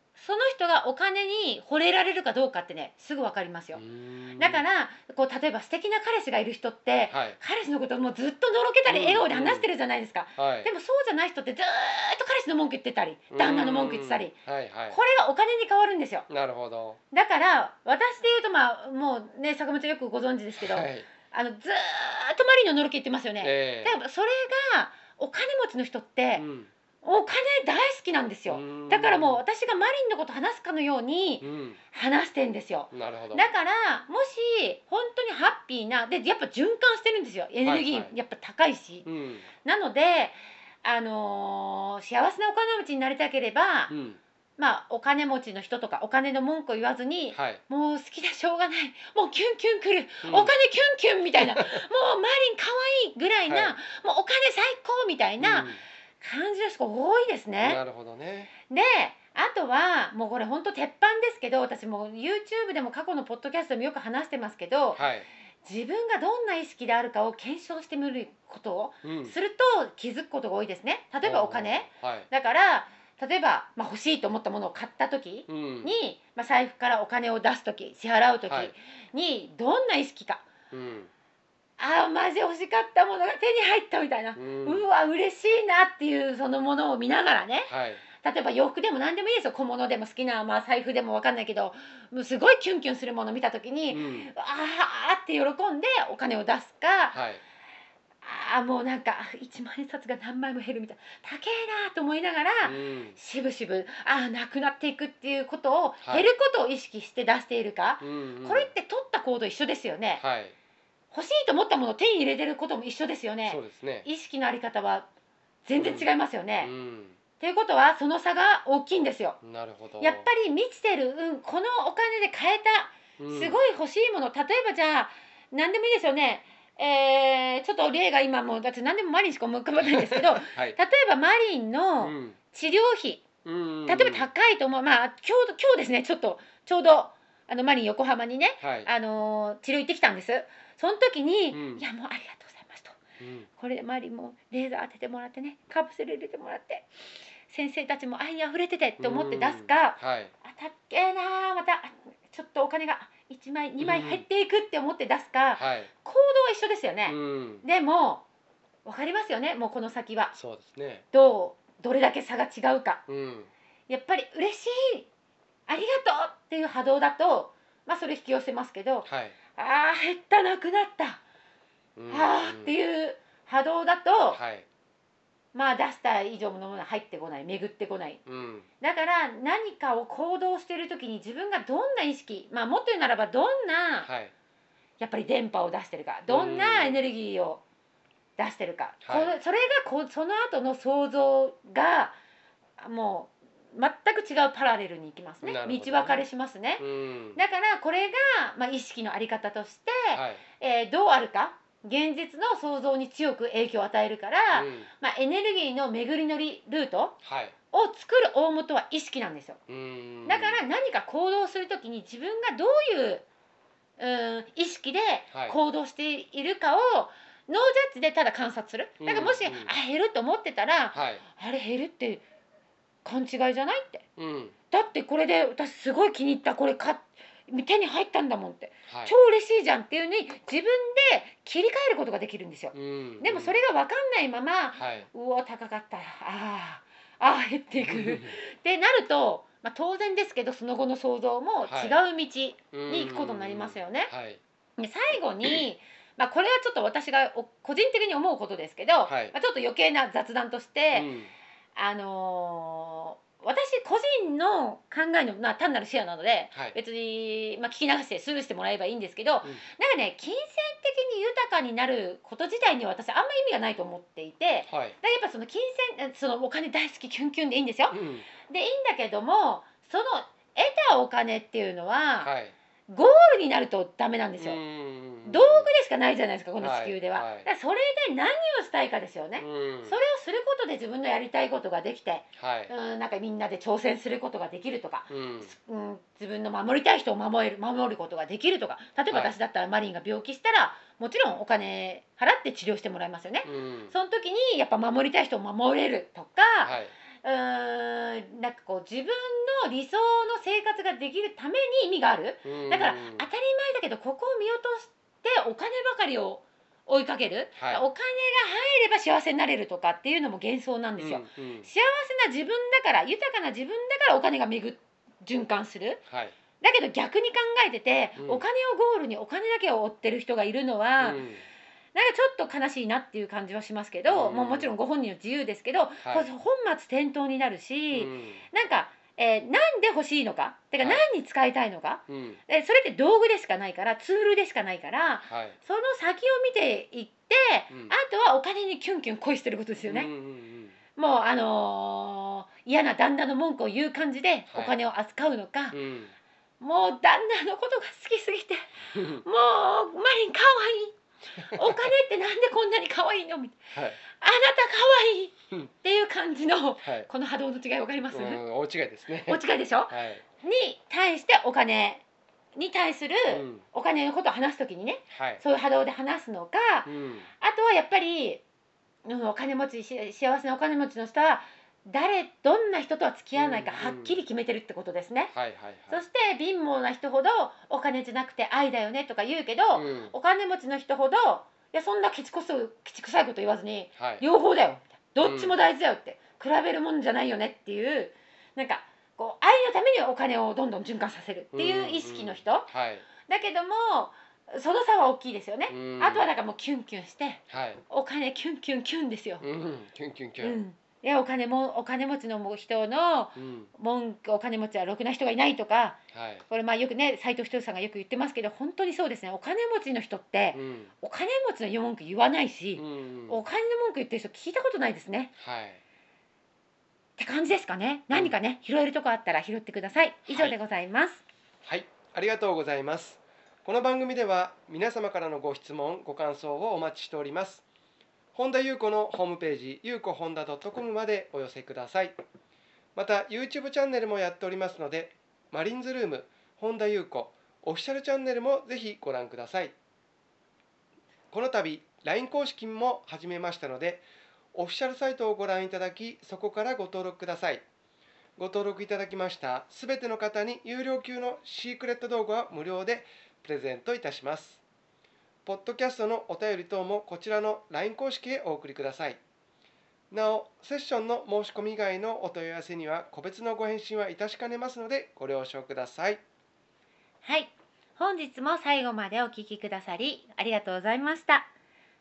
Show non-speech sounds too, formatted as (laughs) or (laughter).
その人がお金に惚れられるかどうかってねすぐ分かりますよ、だかららこう例えば素敵な彼氏がいる人って、はい彼氏のこともうずっとのろけたりうん笑顔で話してるじゃないですか、はい、でもそうじゃない人ってずーっと彼氏の文句言ってたりうん旦那の文句言ってたり、はいはい、これがお金に変わるんですよなるほど、だから私で言うとまあもうね坂本さんよくご存知ですけど、はいあのずーっとマリーののろけ言ってますよね、えでもそれがお金持ちの人ってえ、うんお金大好きなんですよ、うんだからもう私がマリンのこと話すかのようにうん、話してんですよなるほどだからもし本当にハッピーなでやっぱ循環してるんですよエネルギはいはーいやっぱ高いし、うんなのであのー幸せなお金持ちになりたければ、うんまあお金持ちの人とかお金の文句を言わずに、はい、もう好きだしょうがないもうキュンキュンくる、うんお金キュンキュンみ (laughs) たいなもうマリン可愛いぐらいな、はいもうお金最高みたいなうん感じの人が多いですね。なるほどねであとはもうこれ本当鉄板ですけど私もう YouTube でも過去のポッドキャストでもよく話してますけど、はい、自分がどんな意識であるかを検証してみることをうん、すると気づくことが多いですね例えばお金はい、だから例えば、まあ、欲しいと思ったものを買った時うんに、まあ、財布からお金を出す時支払う時はいにどんな意識か、うんああマジ欲しかったものが手に入ったみたいなう、うんわ嬉しいなっていうそのものを見ながらねはい例えば洋服でも何でもいいですよ小物でも好きな、まあ、財布でも分かんないけどもうすごいキュンキュンするもの見た時に、うんあーって喜んでお金を出すか、はいあーもうなんか1万円札が何枚も減るみたいな高えなと思いながら、うんしぶしぶあーなくなっていくっていうことを、はい減ることを意識して出しているか、うんうんこれって取った行動一緒ですよね、はい欲しいと思ったものを手に入れてることも一緒ですよねそうですね意識のあり方は全然違いますよね、っうていうことはその差が大きいんですよんなるほどやっぱり満ちてる、うん、このお金で買えたりすごい欲しいもの、例えばじゃあ何でもいいですよね、えーちょっと例が今もうだって何でもマリンしか思い浮かばないんですけ (laughs) ど例えはいばマリンのうん治療費、うん例えば高いと思うまあ今日今日ですねちょっとちょうどあのマリン横浜にね、はいあのー治療行ってきたんですその時に、うんいやもうありがとうございますとうんこれでマリンもレーザー当ててもらってねカプセル入れてもらって先生たちも愛にあふれててって思って出すか、うんはいあたっけえなーまたあちょっとお金が1枚2枚減っていくって思って出すか、はい行動は一緒ですよね、うんでも分かりますよねもうこの先はそうですねどうどれだけ差が違うかうんやっぱり嬉しいありがとうっていう波動だとまあそれ引き寄せますけどはいあー減ったなくなった、うんあーってういう波動だと、んはいまあ出した以上のものは入ってこない巡ってこないうんだから何かを行動してる時に自分がどんな意識まあもっと言うならばどんなはいやっぱり電波を出してるかどんなエネルギーを出してるか、はいこのそれがこうその後の想像がもう全く違うパラレルに行きますねなるほどね道分かれしますね、うんだからこれが、まあ、意識のあり方として、はいえーどうあるか現実の想像に強く影響を与えるから、うんまあ、エネルギーの巡りのりルートはいを作る大元は意識なんですようんだから何か行動するときに自分がどういううん意識ではい行動しているかをノージャッジでただ観察するうんだからもし、うんあ減ると思ってたらはいあれ減るって勘違いじゃないってうんだってこれで私すごい気に入ったこれ買っ手に入ったんだもんってはい超嬉しいじゃんっていうのに自分で切り替えることができるんですようんでもそれが分かんないままは (laughs) いうお高かったあーあー減っていくってなると、まあ、当然ですけどその後の想像も違う道に行くことになりますよね。はいで最後に、まあ、これはちょっと私がお個人的に思うことですけど、はいまあ、ちょっと余計な雑談としうて、んあのー私個人の考えの、まあ、単なるシェアなのではい別に、まあ、聞き流してスルーしてもらえばいいんですけど、うんなんかね金銭的に豊かになること自体には私あんま意味がないと思っていて。はいだからやっぱその金銭えそのお金大好きキュンキュンでいいんですようんでいいんだけどもその得たお金っていうのははいゴールになるとダメなんですよ、うん道具でしかないじゃないですかこの地球では、はいはいだからそれで何をしたいかですよね、うんそれをすることで自分のやりたいことができて、はいうん、なんかみんなで挑戦することができるとか、うんうん、自分の守りたい人を守る守ることができるとか例えばはい私だったらマリンが病気したらもちろんお金払って治療してもらいますよね、うんその時にやっぱ守りたい人を守れるとか、はいうーんなんかこう自分の理想の生活ができるために意味があるうんだから当たり前だけどここを見落としてお金ばかりを追いかける、はいお金が入れば幸せになれるとかっていうのも幻想なんですよ、うんうん幸せな自分だから豊かな自分だからお金が巡っ循環するはいだけど逆に考えてて、うんお金をゴールにお金だけを追ってる人がいるのは、うんなんかちょっと悲しいなっていう感じはしますけど、うんもうもちろんご本人の自由ですけど、はいこれ本末転倒になるし、うんなんか、えーなんで欲しいのかてかはい何に使いたいのか、うんえそれって道具でしかないからツールでしかないからはいその先を見ていってうんあとはお金にキュンキュン恋してることですようんね、うんうんもうあのー嫌な旦那の文句を言う感じではおい金を扱うのか、うんもう旦那のことが好きすぎてうんもうマリンかわいい (laughs) お金ってなんでこんなに可愛いのみたいはいなあなた可愛うんいっていう感じのはいこの波動の違いわかります、うん大違いですねお違いでしょはいに対してお金に対するうんお金のことを話すときにねはいそういう波動で話すのかうんあとはやっぱり、うん、お金持ちし幸せなお金持ちの人は誰どんな人とは付き合わないかうんはうっんきり決めてるってことですね。はいはいそはいして貧乏な人ほどお金じゃなくて愛だよねとか言うけど、うんお金持ちの人ほどいやそんなケチこそケチくさいこと言わずにはい両方だよどっちも大事だよって、比べるもんじゃないよねっていうなんかこう愛のためにお金をどんどん循環させるっていう意識の人、うんうんはいだけどもその差は大きいですよね、うんあとはなんかもうキュンキュンしてはいお金キュンキュンキュンですよ、うんキュンキュンキうュンんでお金もお金持ちの人のうん文句お金持ちはろくな人がいないとかはいこれまあよくね斎藤ひとりさんがよく言ってますけど本当にそうですねお金持ちの人って、うんお金持ちの文句言わないし、うんお金の文句言ってる人聞いたことないですねはいって感じですかね何かね、拾えるとこあったら拾ってください以上でございます、はい、ありがとうございます。この番組では皆様からのご質問、ご感想をお待ちしております。本田裕子のホームページ、ゆうこ本田 .com までお寄せください。また、YouTube チャンネルもやっておりますので、マリンズルーム、本田裕子、オフィシャルチャンネルもぜひご覧ください。この度、LINE 公式も始めましたので、オフィシャルサイトをご覧いただき、そこからご登録ください。ご登録いただきましたすべての方に有料級のシークレット動画は無料でプレゼントいたしますポッドキャストのお便り等もこちらの LINE 公式へお送りくださいなおセッションの申し込み以外のお問い合わせには個別のご返信はいたしかねますのでご了承くださいはい本日も最後までお聞きくださりありがとうございました